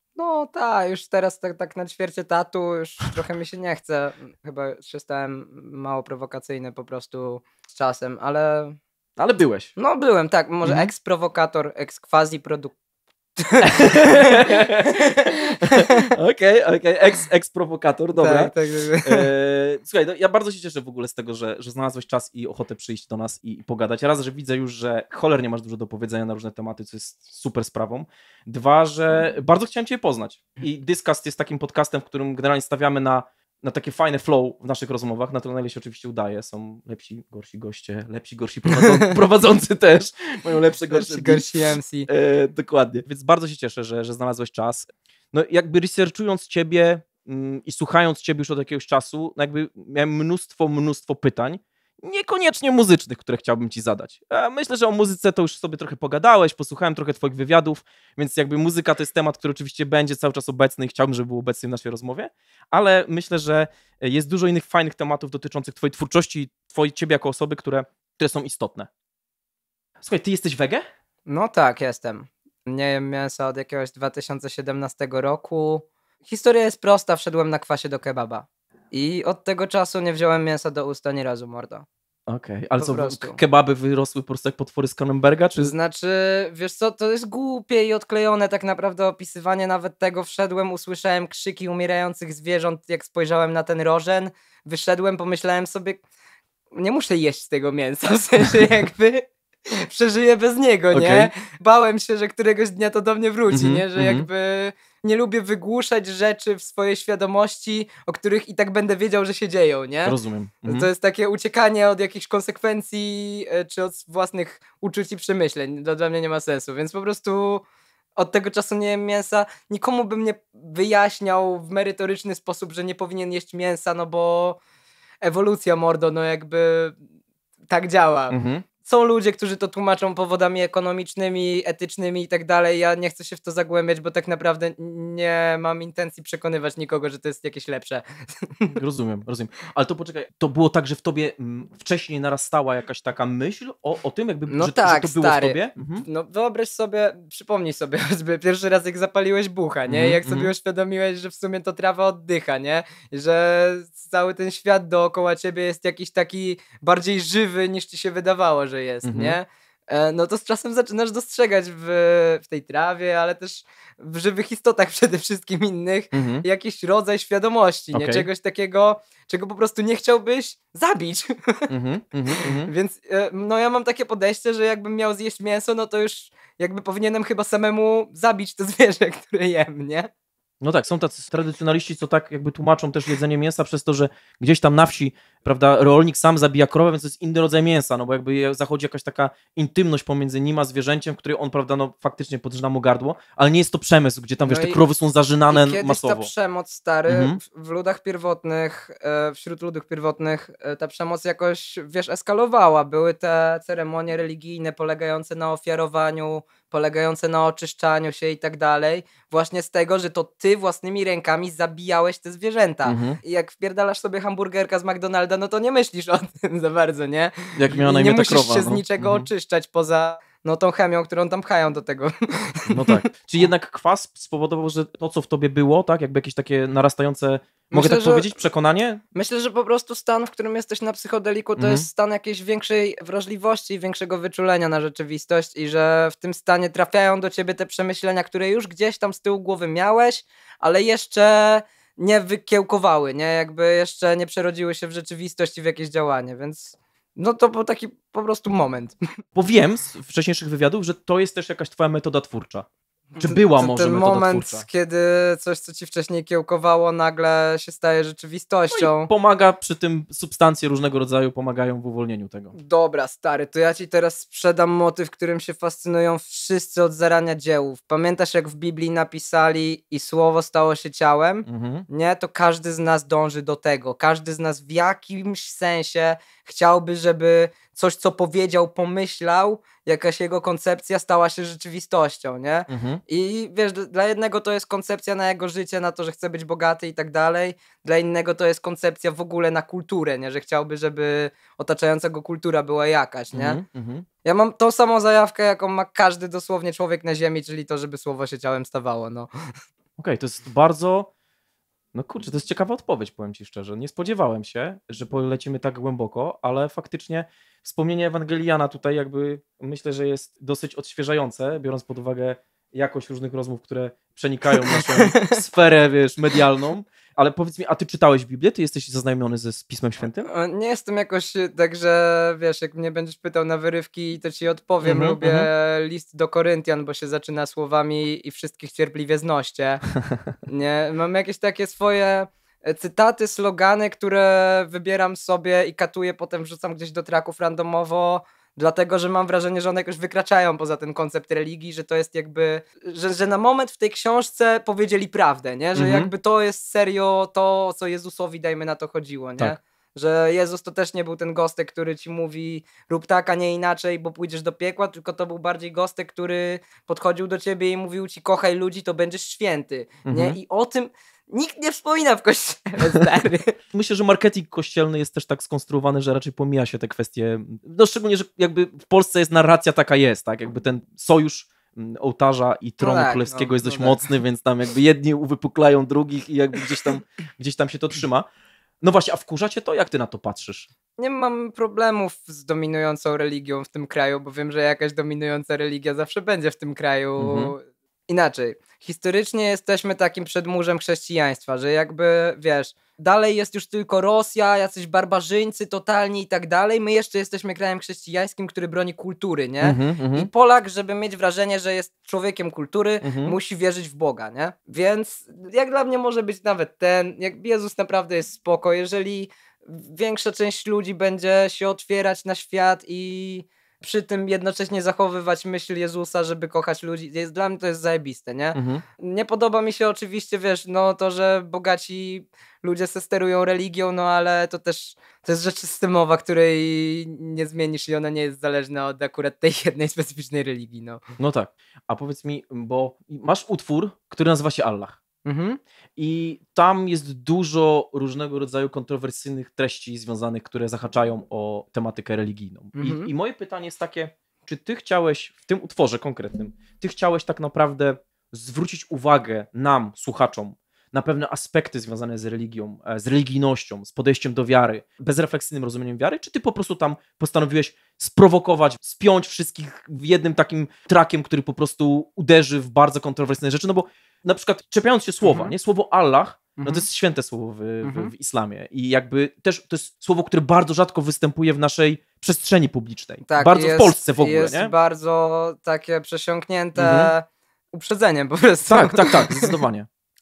No tak, już teraz tak, tak na ćwiercie tatu, już trochę mi się nie chce. Chyba się stałem mało prowokacyjny po prostu z czasem, ale Ale byłeś. no byłem, tak, może Mhm. ex-prowokator, ex-quasi-produkt. Okej, okej. Ex, ex-prowokator, dobra. Tak, tak, tak. E, słuchaj, no, ja bardzo się cieszę w ogóle z tego, że, że znalazłeś czas i ochotę przyjść do nas i, i pogadać. Raz, że widzę już, że cholernie masz dużo do powiedzenia na różne tematy, co jest super sprawą. Dwa, że bardzo chciałem Cię poznać. I Discast jest takim podcastem, w którym generalnie stawiamy na, na takie fajne flow w naszych rozmowach. Na to na ile się oczywiście udaje. Są lepsi, gorsi goście, lepsi, gorsi prowadzą, prowadzący też. Mają lepsze, gorsze Gorsi, gorsi MC. E, dokładnie. Więc bardzo się cieszę, że, że znalazłeś czas. No jakby researchując ciebie mm, i słuchając ciebie już od jakiegoś czasu, no jakby miałem mnóstwo, mnóstwo pytań, niekoniecznie muzycznych, które chciałbym ci zadać. A myślę, że o muzyce to już sobie trochę pogadałeś, posłuchałem trochę twoich wywiadów, więc jakby muzyka to jest temat, który oczywiście będzie cały czas obecny i chciałbym, żeby był obecny w naszej rozmowie, ale myślę, że jest dużo innych fajnych tematów dotyczących twojej twórczości, twojej, ciebie jako osoby, które, które są istotne. Słuchaj, ty jesteś wege? No tak, jestem. Nie jem mięsa od jakiegoś 2017 roku. Historia jest prosta, wszedłem na kwasie do kebaba. I od tego czasu nie wziąłem mięsa do ust ani razu, mordo. Okej, ale Po co, prostu. kebaby wyrosły po prostu jak potwory z Cronenberga, czy... Znaczy, wiesz co, to jest głupie i odklejone tak naprawdę opisywanie nawet tego. Wszedłem, usłyszałem krzyki umierających zwierząt, jak spojrzałem na ten rożen. Wyszedłem, pomyślałem sobie, nie muszę jeść tego mięsa, w sensie jakby przeżyję bez niego, nie? Bałem się, że któregoś dnia to do mnie wróci, Mhm, nie? Że mhm. jakby nie lubię wygłuszać rzeczy w swojej świadomości, o których i tak będę wiedział, że się dzieją, nie? Rozumiem. Mhm. To jest takie uciekanie od jakichś konsekwencji, e, czy od własnych uczuć i przemyśleń. To dla mnie nie ma sensu, więc po prostu od tego czasu nie jem mięsa. Nikomu bym nie wyjaśniał w merytoryczny sposób, że nie powinien jeść mięsa, no bo ewolucja mordo, no jakby tak działa. Mhm. Są ludzie, którzy to tłumaczą powodami ekonomicznymi, etycznymi i tak dalej. Ja nie chcę się w to zagłębiać, bo tak naprawdę nie mam intencji przekonywać nikogo, że to jest jakieś lepsze. Rozumiem, rozumiem. Ale to poczekaj, to było tak, że w tobie wcześniej narastała jakaś taka myśl o, o tym, jakby, No że, tak, że to było stary. w tobie? Mhm. No wyobraź sobie, przypomnij sobie choćby pierwszy raz jak zapaliłeś bucha, nie? Mhm, jak sobie mhm. uświadomiłeś, że w sumie to trawa oddycha, nie? Że cały ten świat dookoła ciebie jest jakiś taki bardziej żywy niż ci się wydawało, że jest, Mhm. nie? E, No to z czasem zaczynasz dostrzegać w, w tej trawie, ale też w żywych istotach przede wszystkim innych Mhm. jakiś rodzaj świadomości, nie? Okej. Czegoś takiego, czego po prostu nie chciałbyś zabić. Mhm. Mhm. Mhm. Więc e, no ja mam takie podejście, że jakbym miał zjeść mięso, no to już jakby powinienem chyba samemu zabić to zwierzę, które jem, nie? No tak, są tacy tradycjonaliści, co tak jakby tłumaczą też jedzenie mięsa przez to, że gdzieś tam na wsi, prawda, rolnik sam zabija krowę, więc to jest inny rodzaj mięsa, no bo jakby zachodzi jakaś taka intymność pomiędzy nim a zwierzęciem, w której on, prawda, no faktycznie podrzyna mu gardło, ale nie jest to przemysł, gdzie tam, No wiesz, te krowy są zażynane I masowo. ta przemoc, stary, Mhm. w, w ludach pierwotnych, e, wśród ludów pierwotnych, e, ta przemoc jakoś, wiesz, eskalowała. Były te ceremonie religijne polegające na ofiarowaniu, polegające na oczyszczaniu się i tak dalej. Właśnie z tego, że to ty własnymi rękami zabijałeś te zwierzęta. Mhm. I jak wpierdalasz sobie hamburgerka z McDonalda, no to nie myślisz o tym za bardzo, nie? Jak miała na nie imię ta musisz krowa. się z no. niczego Mhm. oczyszczać poza no tą chemią, którą tam pchają do tego. No tak. Czyli jednak kwas spowodował, że to, co w tobie było, tak, jakby jakieś takie narastające, mogę Myślę, tak że- powiedzieć, przekonanie? Myślę, że po prostu stan, w którym jesteś na psychodeliku, to Mhm. jest stan jakiejś większej wrażliwości i większego wyczulenia na rzeczywistość i że w tym stanie trafiają do ciebie te przemyślenia, które już gdzieś tam z tyłu głowy miałeś, ale jeszcze nie wykiełkowały, nie? Jakby jeszcze nie przerodziły się w rzeczywistość i w jakieś działanie, więc no to był taki po prostu moment. Bo wiem z wcześniejszych wywiadów, że to jest też jakaś twoja metoda twórcza. Czy była może Ten moment, kiedy coś, co ci wcześniej kiełkowało, nagle się staje rzeczywistością. No Pomaga przy tym substancje różnego rodzaju pomagają w uwolnieniu tego. Dobra, stary, to ja ci teraz sprzedam motyw, którym się fascynują wszyscy od zarania dziełów. Pamiętasz, jak w Biblii napisali i słowo stało się ciałem? Mhm. Nie, to każdy z nas dąży do tego. Każdy z nas w jakimś sensie chciałby, żeby coś, co powiedział, pomyślał, jakaś jego koncepcja stała się rzeczywistością, nie? Mhm. I wiesz, dla jednego to jest koncepcja na jego życie, na to, że chce być bogaty i tak dalej. Dla innego to jest koncepcja w ogóle na kulturę, nie? Że chciałby, żeby otaczająca go kultura była jakaś, nie? Mhm. Mhm. Ja mam tą samą zajawkę, jaką ma każdy dosłownie człowiek na ziemi, czyli to, żeby słowo się ciałem stawało, no. Okej, to jest bardzo. No kurczę, to jest ciekawa odpowiedź, powiem ci szczerze. Nie spodziewałem się, że polecimy tak głęboko, ale faktycznie wspomnienie Ewangeliana tutaj jakby myślę, że jest dosyć odświeżające, biorąc pod uwagę jakość różnych rozmów, które przenikają naszą sferę, wiesz, medialną. Ale powiedz mi, a ty czytałeś Biblię? Ty jesteś zaznajomiony ze z Pismem Świętym? Nie jestem jakoś e, tak, że wiesz, jak mnie będziesz pytał na wyrywki, to ci odpowiem. Mhm, Lubię list do Koryntian, bo się zaczyna słowami i wszystkich cierpliwie znoście. Nie, mam jakieś takie swoje e, cytaty, slogany, które wybieram sobie i katuję, potem wrzucam gdzieś do traków randomowo. Dlatego, że mam wrażenie, że one jakoś wykraczają poza ten koncept religii, że to jest jakby, że, że na moment w tej książce powiedzieli prawdę, nie? Że Mhm. jakby to jest serio to, co Jezusowi, dajmy na to, chodziło, nie? Tak. Że Jezus to też nie był ten gostek, który ci mówi rób tak, a nie inaczej, bo pójdziesz do piekła, tylko to był bardziej gostek, który podchodził do ciebie i mówił ci kochaj ludzi, to będziesz święty, Mhm. nie? I o tym nikt nie wspomina w kościele, stary. Myślę, że marketing kościelny jest też tak skonstruowany, że raczej pomija się te kwestie. No szczególnie, że jakby w Polsce jest narracja taka jest, tak? Jakby ten sojusz mm, ołtarza i tronu tak, królewskiego no, jest no dość tak. mocny, więc tam jakby jedni uwypuklają drugich i jakby gdzieś tam, gdzieś tam się to trzyma. No właśnie, a wkurza cię to? Jak ty na to patrzysz? Nie mam problemów z dominującą religią w tym kraju, bo wiem, że jakaś dominująca religia zawsze będzie w tym kraju. Mhm. Inaczej. Historycznie jesteśmy takim przedmurzem chrześcijaństwa, że jakby, wiesz, dalej jest już tylko Rosja, jacyś barbarzyńcy totalni i tak dalej. My jeszcze jesteśmy krajem chrześcijańskim, który broni kultury, nie? Mhm, I mhm, Polak, żeby mieć wrażenie, że jest człowiekiem kultury, mhm. musi wierzyć w Boga, nie? Więc jak dla mnie może być nawet ten, jak Jezus naprawdę jest spoko, jeżeli większa część ludzi będzie się otwierać na świat i przy tym jednocześnie zachowywać myśl Jezusa, żeby kochać ludzi, jest, dla mnie to jest zajebiste, nie? Mhm. Nie podoba mi się oczywiście, wiesz, no to, że bogaci ludzie se sterują religią, no ale to też to jest rzecz systemowa, której nie zmienisz i ona nie jest zależna od akurat tej jednej specyficznej religii, no. No tak. A powiedz mi, bo masz utwór, który nazywa się Allah. Mhm. I tam jest dużo różnego rodzaju kontrowersyjnych treści związanych, które zahaczają o tematykę religijną. Mhm. I, I moje pytanie jest takie, czy ty chciałeś w tym utworze konkretnym, ty chciałeś tak naprawdę zwrócić uwagę nam, słuchaczom, na pewne aspekty związane z religią, e, z religijnością, z podejściem do wiary, bezrefleksyjnym rozumieniem wiary, czy ty po prostu tam postanowiłeś sprowokować, spiąć wszystkich w jednym takim trakiem, który po prostu uderzy w bardzo kontrowersyjne rzeczy, no bo na przykład czepiając się słowa, Mhm. nie? Słowo Allah, no Mhm. to jest święte słowo w, w, Mhm. w islamie i jakby też to jest słowo, które bardzo rzadko występuje w naszej przestrzeni publicznej. Tak, bardzo jest, w Polsce w ogóle, jest nie? bardzo takie przesiąknięte Mhm. uprzedzeniem po prostu. Tak, tak, tak, zdecydowanie.